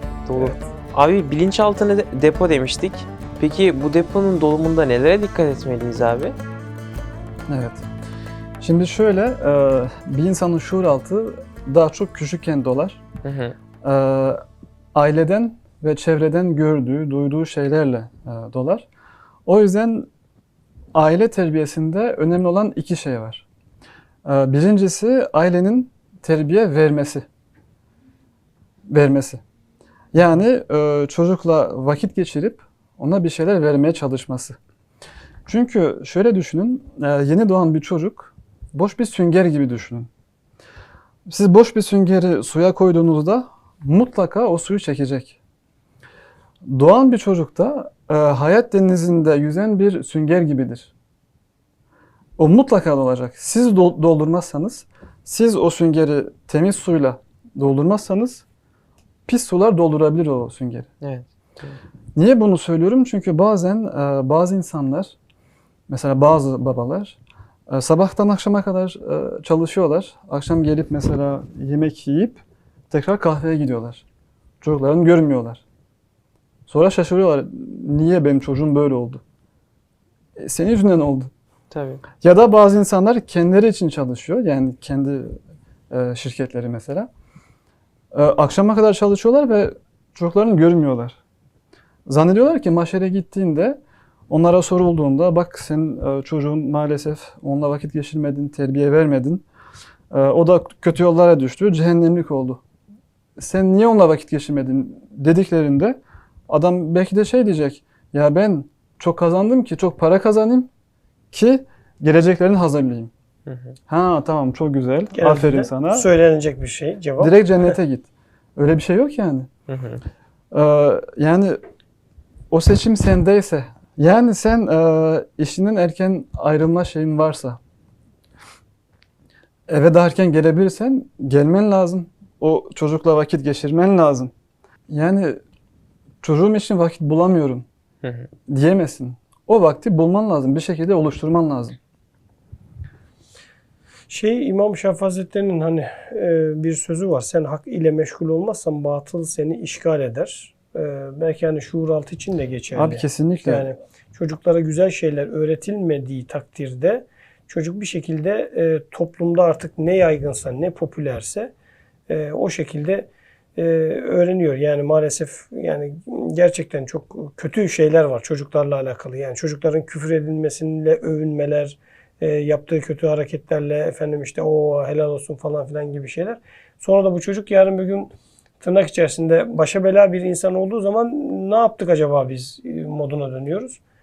Dolu. Evet. Abi bilinçaltına de- depo demiştik. Peki bu deponun dolumunda nelere dikkat etmeliyiz abi? Evet. Şimdi şöyle, e, bir insanın şuur altı daha çok küçükken dolar. Hı hı. Aileden ve çevreden gördüğü, duyduğu şeylerle e, dolar. O yüzden aile terbiyesinde önemli olan iki şey var. E, birincisi ailenin terbiye vermesi. Vermesi. Yani e, çocukla vakit geçirip ona bir şeyler vermeye çalışması. Çünkü şöyle düşünün, e, yeni doğan bir çocuk boş bir sünger gibi düşünün. Siz boş bir süngeri suya koyduğunuzda mutlaka o suyu çekecek. Doğan bir çocuk da e, hayat denizinde yüzen bir sünger gibidir. O mutlaka dolacak. Siz dol- doldurmazsanız, siz o süngeri temiz suyla doldurmazsanız pis sular doldurabilir o süngeri. Evet. Niye bunu söylüyorum? Çünkü bazen e, bazı insanlar, mesela bazı babalar e, sabahtan akşama kadar e, çalışıyorlar. Akşam gelip mesela yemek yiyip tekrar kahveye gidiyorlar. Çocuklarını görmüyorlar. Sonra şaşırıyorlar. Niye benim çocuğum böyle oldu? E, senin yüzünden oldu. Tabii. Ya da bazı insanlar kendileri için çalışıyor. Yani kendi e, şirketleri mesela. E, akşama kadar çalışıyorlar ve çocuklarını görmüyorlar. Zannediyorlar ki maşere gittiğinde onlara sorulduğunda bak sen e, çocuğun maalesef onunla vakit geçirmedin, terbiye vermedin. E, o da kötü yollara düştü, cehennemlik oldu. Sen niye onunla vakit geçirmedin dediklerinde adam belki de şey diyecek. Ya ben çok kazandım ki çok para kazanayım ki geleceklerini hazırlayayım. Hı hı. Ha tamam çok güzel. Genelde Aferin sana. Söylenecek bir şey cevap. Direkt cennete git. Öyle bir şey yok yani. Hı hı. Ee, yani o seçim sendeyse, yani sen e, işinden erken ayrılma şeyin varsa, eve daha erken gelebilirsen gelmen lazım. O çocukla vakit geçirmen lazım. Yani çocuğum için vakit bulamıyorum Hı hı. diyemezsin. O vakti bulman lazım. Bir şekilde oluşturman lazım. Şey İmam Şafii Hazretleri'nin hani e, bir sözü var. Sen hak ile meşgul olmazsan batıl seni işgal eder. E, belki hani şuur altı için de geçerli. Abi kesinlikle. Yani çocuklara güzel şeyler öğretilmediği takdirde çocuk bir şekilde e, toplumda artık ne yaygınsa ne popülerse e, o şekilde e, öğreniyor. Yani maalesef yani gerçekten çok kötü şeyler var çocuklarla alakalı. Yani çocukların küfür edilmesiyle övünmeler, e, yaptığı kötü hareketlerle efendim işte o helal olsun falan filan gibi şeyler. Sonra da bu çocuk yarın bir gün tırnak içerisinde başa bela bir insan olduğu zaman ne yaptık acaba biz e, moduna dönüyoruz.